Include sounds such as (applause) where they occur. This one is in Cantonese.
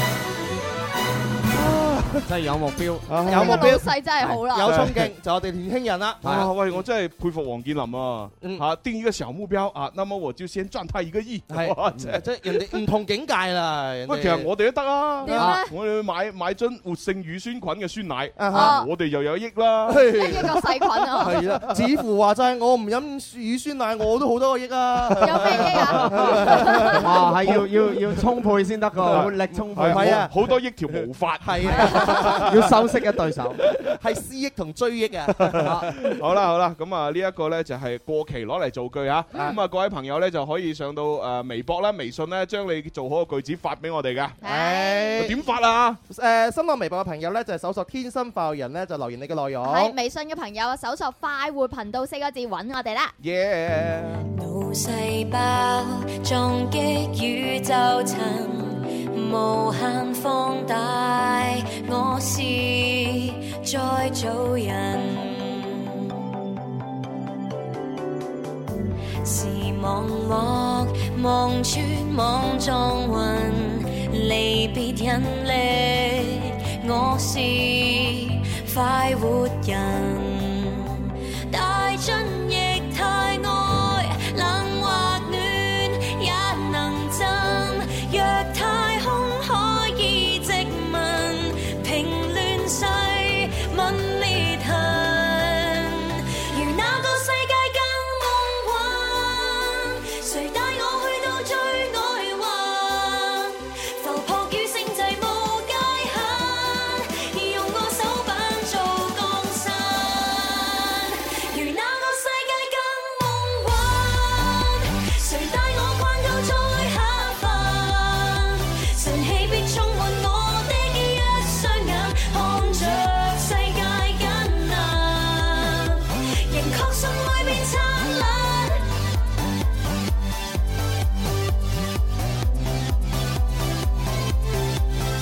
真係有目標。有目有目標，老標細真係好啦。有衝勁，就我哋年輕人啦。啊，喂，我真係佩服黃建林啊！嗯啊，定一個小目標啊，那麼我就先賺他一個億。(laughs) 係哇真係即係人哋唔同境界啦。人哋喂，其實我哋都得啊點啊咧，我哋買買樽活性乳酸菌嘅酸奶，啊哈哦我哋又有益啦。一億個細菌啊，係啦， (laughs) 子乎話齋，我唔飲乳酸奶，我都好多個億啊。有咩益啊？哇，係要要要充沛先得噶，活力充沛，係係啊好多益條毛髮。(laughs) 係啊，要收息嘅對手。 (laughs) 係思益同追益啊。好啦好啦，咁啊呢一個呢就係過期攞嚟造句啊。咁啊各位朋友呢就可以上到誒微博啦、微信呢，將你做好嘅句子發俾我哋噶。唉點發啊？誒，新浪微博嘅朋友咧，就係搜索「天生快活人」咧，就留言你嘅內容。喺微信嘅朋友啊，搜索快活頻道四個字揾我哋啦。耶！腦細胞撞擊宇宙層，無限放大。我是再做人，視網膜望穿網狀雲，離別引力。我是快活人。帶進液態愛，冷或暖也能浸。若太空可以殖民，平亂世泯滅恨。如那個世界更夢幻，誰帶我去到最外環？浮泊與星際無界限，用我手板做江山。如那個世界更夢幻，誰帶我關到最下凡？神氣必充滿我的一雙眼，看着世界艱難，仍確信愛變燦爛。